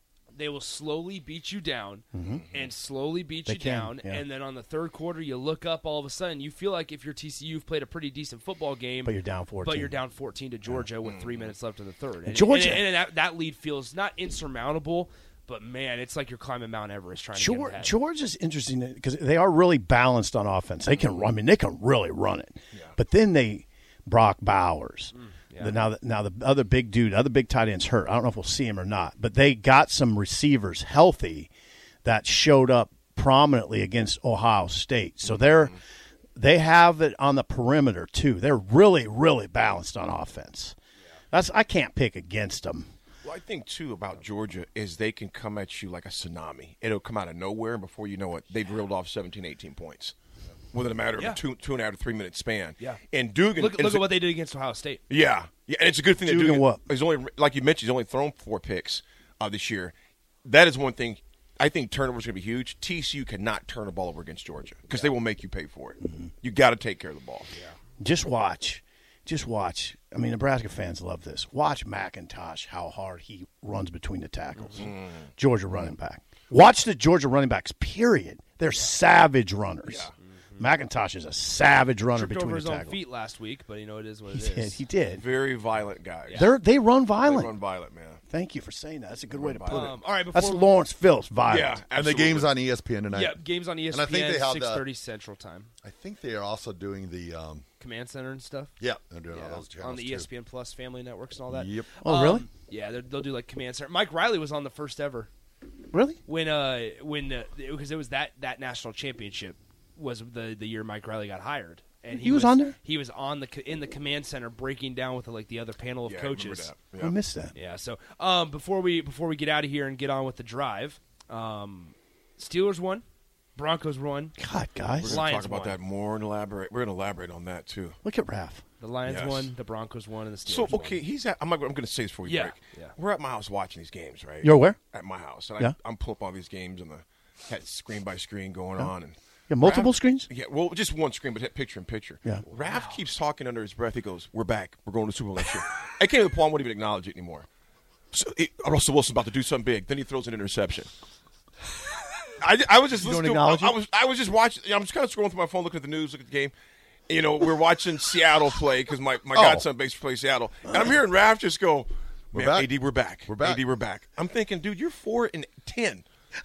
they will slowly beat you down and slowly beat Mm-hmm. They you can, down, yeah. and then on the third quarter you look up. All of a sudden, you feel like if you're TCU, you've played a pretty decent football game, But you're down 14. But you're down 14 to Georgia with three minutes left in the third. And, Georgia- and, and that, that lead feels not insurmountable, But man, it's like you're climbing Mount Everest trying to George, get ahead. George is interesting because they are really balanced on offense. They can, run- I mean, they can really run it. But then they, Brock Bowers. Mm, The, now, the, now the other big dude, other big tight end's hurt. I don't know if we'll see him or not. But they got some receivers healthy that showed up prominently against Ohio State. Mm-hmm. So they're they have it on the perimeter too. They're really, really balanced on offense. That's I can't pick against them. Well, I think too about Georgia is they can come at you like a tsunami. It'll come out of nowhere, and before you know it, they've reeled off 17, 18 points within a matter of Yeah. a two two and a half to three minute span. Yeah. and Dugan. Look, look and it's at a- what they did against Ohio State. Yeah, yeah, and it's a good thing that Dugan Dugan what? He's only like you mentioned. He's only thrown four picks uh, this year. That is one thing. I think turnovers going to be huge. TCU cannot turn a ball over against Georgia because they will make you pay for it. You got to take care of the ball. Yeah. Just watch. Just watch. I mean, Nebraska fans love this. Watch McIntosh how hard he runs between the tackles. Georgia running back. Watch the Georgia running backs, period. They're savage runners. McIntosh is a savage runner Tripped between over the his own tackles. feet last week, but you know it is what He it is. did. He did. Very violent guys. They're, they run They violent. run violent, man. Thank you for saying that. That's a good way to put Um, it. all right, before That's Lawrence Phillips violent. Yeah, And the absolutely. game's on E ESPN tonight. yeah, games on E ESPN I think they have the- 6:30 Central Time, I think they are also doing the um, Command Center and stuff. yeah, they're doing all Yeah, those channels on the E too. ESPN Plus family networks and all that. Um, Yep. Oh, really? Yeah, they're- they'll do like Command Center. Mike Riley was on the first ever Really? when uh when uh, because it was that that national championship was the the year Mike Riley got hired. And He was on there? He was on the co- in the command center breaking down with like the other panel of Yeah, I remember coaches. that. I missed that. Yeah. So um, before we before we get out of here and get on with the drive, um, Steelers won, Broncos won, God, guys. We're going to Lions talk about won. that more and elaborate. We're going to elaborate on that too. Look at Raf. the Lions Yes. won, the Broncos won, and the Steelers. So won. okay, he's at. I'm, not- I'm going to say this before we Yeah, break. yeah. We're at my house watching these games, right? You're where? At my house, and Yeah. I, I'm pulling up all these games and the had screen by screen going on and. You have multiple Raph- screens? Yeah, well, just one screen, but hit picture in picture. Yeah. Raph keeps talking under his breath. He goes, "We're back. We're going to the Super Bowl next year." I came to the point I won't even acknowledge it anymore. So it, Russell Wilson's about to do something big. Then he throws an interception. I, I was just You don't listening. acknowledge to, I, I it? was I was just watching. You know, I'm just kind of scrolling through my phone, looking at the news, looking at the game. You know, we're watching Seattle play because my, my godson basically plays Seattle, and I'm hearing Raph just go, Oh. We're "Man, back. AD, we're back. We're back. AD, we're back." I'm thinking, dude, you're four and ten.